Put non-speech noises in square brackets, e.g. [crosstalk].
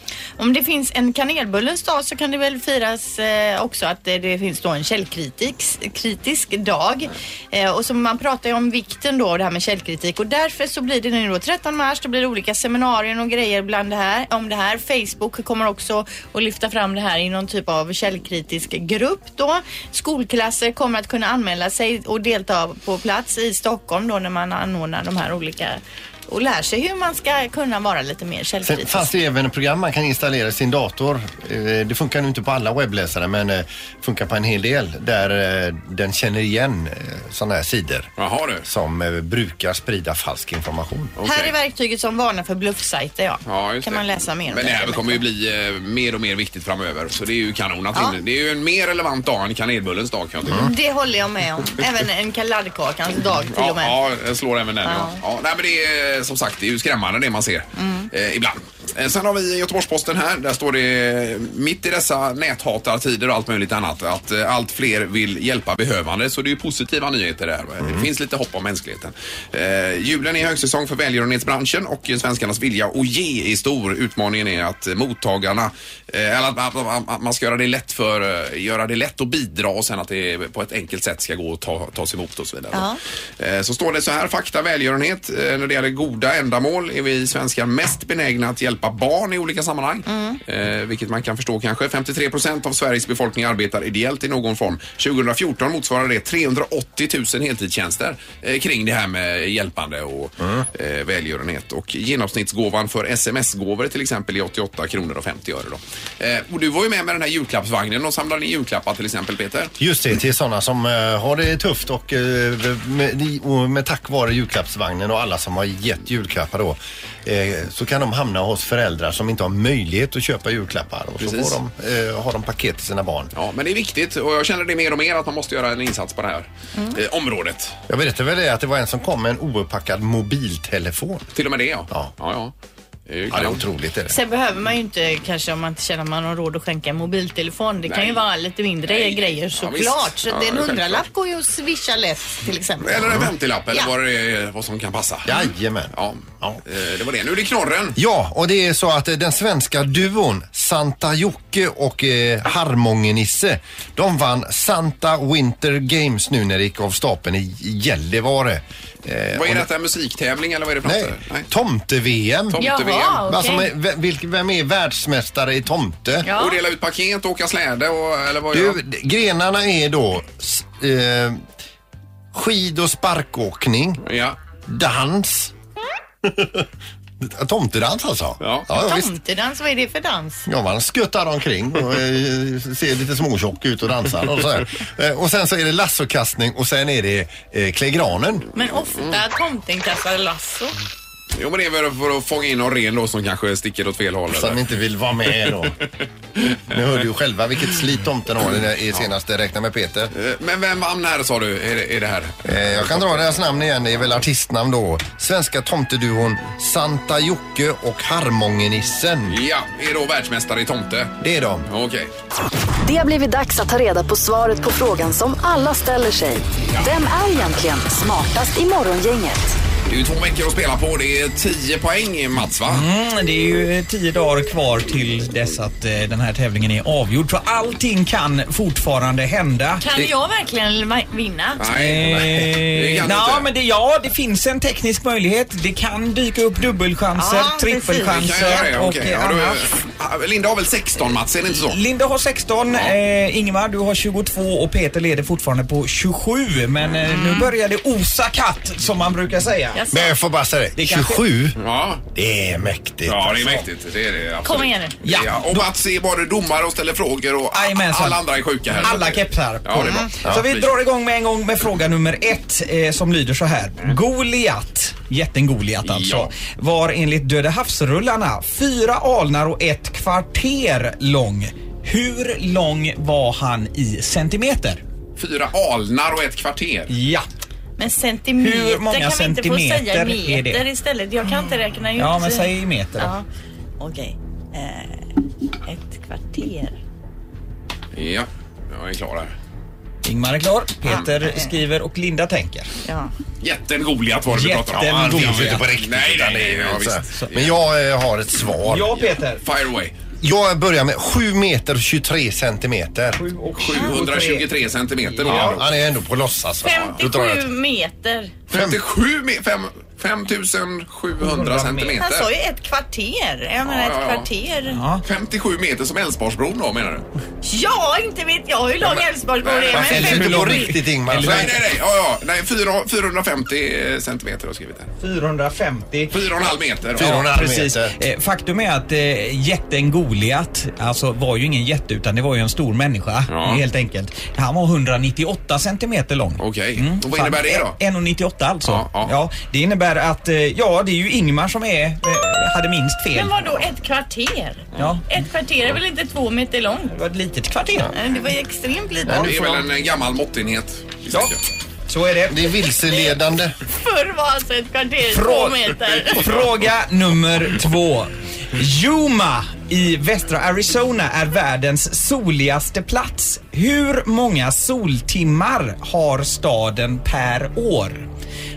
Om det finns en kanelbullens dag så kan det väl firas eh, också att det, det finns då en källkritisk kritisk dag. Eh, och så man pratar ju om vikten då av det här med källkritik och därför så blir det nu då 13 mars, det blir olika seminarier och grejer bland det här, om det här. Facebook kommer också att lyfta fram det här i någon typ av källkritisk grupp då. Skolklasser kommer att kunna anmäla sig och delta på plats i Stockholm då när man anordnar de här olika och lär sig hur man ska kunna vara lite mer Sen källkritisk. fanns det även ett program man kan installera i sin dator. Eh, Det funkar nu inte på alla webbläsare men eh, funkar på en hel del där eh, den känner igen sådana här sidor Jaha du. som eh, brukar sprida falsk information. Okej. Här är verktyget som varnar för bluffsajter. Ja. Ja, just kan det. man läsa mer om Men det här kommer ju bli eh, mer och mer viktigt framöver. Så det är ju kanon att in- Det är ju en mer relevant dag än kanelbullens dag kan jag tycka. Det håller jag [laughs] med om. Även en kaladkakans dag till och med. Ja, ja, jag slår även den. Ja. Ja. Mm. Ja, nej, men det är eh, som sagt det är ju skrämmande det man ser eh, ibland. Eh, sen har vi Göteborgs-Posten här. Där står det eh, mitt i dessa näthatartider och allt möjligt annat att eh, allt fler vill hjälpa behövande. Så det är ju positiva nyheter där. Det finns lite hopp om mänskligheten. Eh, julen är högsäsong för välgörenhetsbranschen och svenskarnas vilja att ge är stor. Utmaningen är att eh, mottagarna, eh, eller att, att, att, att man ska göra det lätt för, eh, göra det lätt att bidra och sen att det på ett enkelt sätt ska gå att ta, tas emot och så vidare. Ja. Eh, Så står det så här, fakta välgörenhet. Eh, När det gäller goda ändamål är vi svenskar mest benägna att hjälpa barn i olika sammanhang. Eh, Vilket man kan förstå kanske. 53 procent av Sveriges befolkning arbetar ideellt i någon form. 2014 motsvarar det 380 000 heltidstjänster eh, kring det här med hjälpande och eh, välgörenhet. Och genomsnittsgåvan för sms-gåvor till exempel är 88 kronor och 50 öre. Då. Eh, Och du var ju med med den här julklappsvagnen och samlade in julklappar till exempel Peter. Just det, till sådana som eh, har det tufft och eh, med, och med tack vare julklappsvagnen och alla som har gett julklappar då eh, så kan de hamna hos föräldrar som inte har möjlighet att köpa julklappar och Precis. så får de, eh, har de paket till sina barn. Ja, men det är viktigt och jag känner det mer och mer att man måste göra en insats på det här Mm. eh, området. Jag berättade väl det att det var en som kom med en ouppackad mobiltelefon. Till och med det ja. Ja. ja, ja. Det är ju Ja, det är kanon. otroligt. Är det. Sen behöver man ju inte kanske om man inte känner att man har råd att skänka en mobiltelefon. Det Nej. kan ju vara lite mindre Nej. grejer Ja, såklart. visst. så Ja, det är en självklart. hundralapp går ju att swisha lätt till exempel. Eller en 50-lapp eller Ja. vad, det är, vad som kan passa. Jajamän. Ja. Mm. Ja. Eh, Det var det. Nu är det knorren. Ja, och det är så att eh, den svenska duon Santa Jocke och eh, Harmångenisse, de vann Santa Winter Games nu när det gick av stapeln i Gällivare. Eh, Vad är och- detta? Musiktävling eller vad är det för Nej, något? tomte-VM. Tomte Jaha, VM. okej. Alltså, men ve- vilk- vem är världsmästare i tomte? Ja. Och dela ut paket, åka släde och eller vad gör Du, man? d- grenarna är då s- eh, skid och sparkåkning, Ja. dans. Mm. [laughs] Tomtedans alltså? Ja. visst. Tomtedans, vad är det för dans? Ja, man skuttar omkring och eh, ser lite småtjock ut och dansar och så här. Eh, Och sen så är det lassokastning och sen är det eh, klä granen. Mm. Men ofta tomten kastar lasso. Jo, men det är väl för att fånga in någon ren då som kanske sticker åt fel håll. Som Eller? inte vill vara med då. Nu hörde ju själva vilket slit tomten har i den- i senaste Räkna med Peter. Eh, Men vem hamnar här sa du? Är det, är det här? Eh, Jag kan dra deras namn igen, det är väl artistnamn då. Svenska tomteduon Santa Jocke och Harmongenissen. Ja, är då världsmästare i tomte. Det är de. Okej. Det har blivit dags att ta reda på svaret på frågan som alla ställer sig. Vem är egentligen smartast i Morgongänget? Det är ju två veckor att spela på. Det är 10 poäng Mats, va? Mm, det är ju eh, tio dagar kvar till dess att eh, den här tävlingen är avgjord. Så allting kan fortfarande hända. Kan jag verkligen ma- vinna? Nej, det Eh, kan nej, inte. men det, ja, det finns en teknisk möjlighet. Det kan dyka upp dubbelchanser, Ja, precis. Vi kan göra trippelchanser det. och okej. eh, Ja, du- annat. Ah, Linda har väl 16 Mats, är det inte så? Linda har 16, Ja. eh, Ingmar du har 22 och Peter leder fortfarande på 27. Men eh, Mm. nu börjar det osa katt som man brukar säga. Jaså? Men jag får bara säga Det det, kanske- 27, Ja. det är mäktigt. ja, det är mäktigt. Det är det absolut. Kom igen nu. Ja. Ja. och Mats är bara domare och ställer frågor och a- Jajamensan. alla andra är sjuka här. Alla kepsar. Ja, det är bra. Ja, Så vi vi- drar igång med en gång med fråga nummer ett eh, som lyder så här. Goliat, jätten Goliat alltså, Mm. Ja. var enligt Döda havsrullarna fyra alnar och ett kvarter lång. Hur lång var han i centimeter? Fyra alnar och ett kvarter. Ja. Men centimeter Hur många kan vi centimeter inte få säga är det? meter istället? Jag kan inte räkna ut. Ja, men säg i meter då. Ja. Okej. Eh, ett kvarter. Ja, jag är klar här. Ingmar är klar, Peter skriver och Linda tänker. Ja. Jätten Goliat var det vi Jätten pratade om. Ja, det finns ju Goliat. inte på riktigt. Nej, nej, nej. Ja, Så här. visst. Men jag eh, har ett svar. Ja Peter. Fire away. Jag börjar med 7 meter och 23 centimeter. 723 centimeter. Ja, Ja. han är ändå på låtsas. va? Då drar jag 57 ett- meter. 57 me- fem- 5700 Han sa ju centimeter. ett kvarter. Jag menar Ja, ja, ett ja. kvarter. 57 meter som Älvsborgsbron då menar du? Ja, inte vet jag hur lång men- Älvsborgsbron Nej, är. Han Men finns ju fem- inte på riktigt Ingmar. Så- Nej, nej, nej. Ja, ja. nej fyra- 450 centimeter har jag skrivit här. 450. 4,5 meter. Fyra och en Ja. halv Precis. meter. Eh, Faktum är att eh, jätten Goliat alltså, var ju ingen jätte utan det var ju en stor människa Ja. helt enkelt. Han var 198 centimeter lång. Okej. Och vad innebär det då? 1,98 alltså. Ja, Ja, ja. det innebär att eh, ja, det är ju Ingmar som är, eh, hade minst fel. Men vadå ett kvarter? Ja. Ett kvarter är väl inte två meter långt? Det var ett litet kvarter. Nej, Det var ju extremt lite. Det är väl en gammal måttenhet. Ja, så är det. Det är vilseledande. Förr var alltså ett kvarter två Från- meter. Fråga nummer två. Yuma i västra Arizona är världens soligaste plats. Hur många soltimmar har staden per år?